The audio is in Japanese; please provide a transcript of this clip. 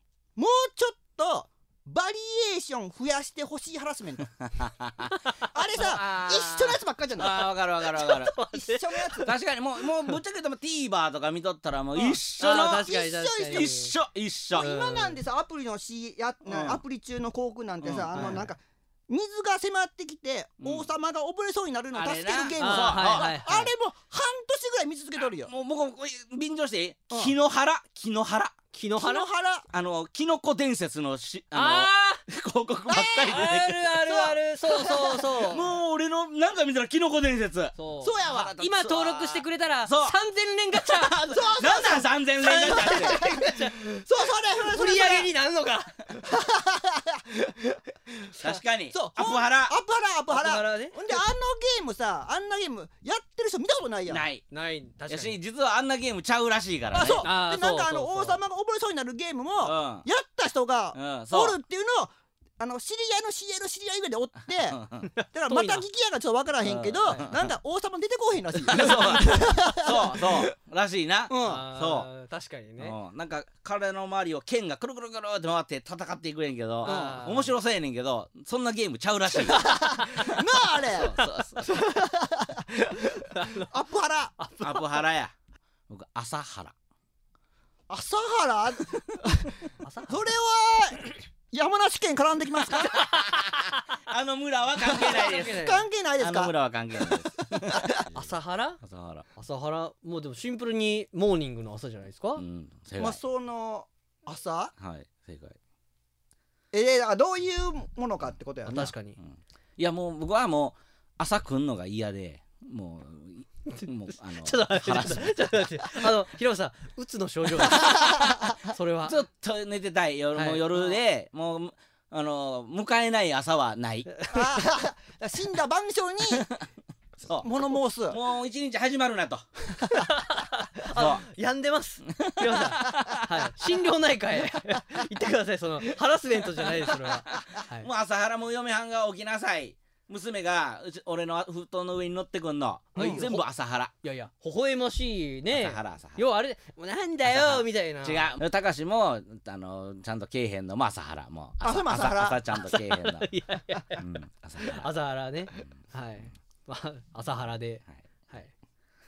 もうちょっとバリエーション増やしてほしいハラスメントあれさあー一緒のやつばっかりじゃないあーわかるわかるわ かる一緒のやつ確かにもうもうぶっちゃけ言うともう TVer とか見とったらもう一緒あーの確かに確かに一緒一緒うん今なんでさアプリの C や、なうんアプリ中の広告なんてさ、うんあはのいなんか水が迫ってきて、うん王様が溺れそうになるのを助けるゲーあムれさなあーはいはいあはいれもう半年ぐらい見続けとるよもう僕これ便乗していいうん木の原木の原木の木花の原あのキノコ伝説のしああの広告ばっかりーであるあるあるそうそうそうもう俺のなんか見たらキノコ伝説そうそうやわ今登録してくれたら3000そう連ガチャ なんなん三千連ガチャってそうそれそ売れりそ上れげになるのか確かにそうアップハラアップハラアップハラアップハラねほんであのゲームさあんなゲームやってる人見たことないやんないない確やかにし実はあんなゲームちゃうらしいからあねそうあーでなんかあそうのそ王うそう様が溺れそうになるゲームもうやんった人がうんおそうるっていうのをあの知り合いの知り合いの知り合いぐらいでおってだうんうんからまた聞きやがちょっとわからへんけど遠いななんか王様出てこうへんらしいそうそうそうらしいなうんあー確かにねうんなんか彼の周りを剣がくるくるくるって回って戦っていくんやけどあー面白そうやねんけどそんなゲームちゃうらし いなああれそうそうアップハラアップハラや僕朝原朝原朝それは山梨県絡んできますかあの村は関係 ないです関係ないですあのか村は関係ないです朝原朝 原朝原もうでもシンプルにモーニングの朝じゃないですか、うん正まあ解その朝はい正解えー、どういうものかってことやな確かにうんいやもう僕はもう朝来んのが嫌でもういもうあ の ちょっと待ハっラてスちょ っとちょっと待ってあの平本さんうつの症状です それはちょっと寝てたい夜,、はいもう夜でもうあの迎えない朝はない あー死んだ晩鐘にそう物申 すもう一日始まるなとそ病んでます平本さん、 はい、心療内科へ行ってくださいそのハラスメントじゃないですそれは、はういもう朝原も嫁はんが起きなさい娘がうち俺の布団の上に乗ってくんの、うん全部朝原いやいや微笑ましいね朝原朝原要はあれもうなんだよみたいな違うたかしもあのちゃんとけえへんのも朝原もうあそれも朝原朝朝ちゃんとけえへん のいやいやうん朝原朝原ねはいまあ朝原ではいはい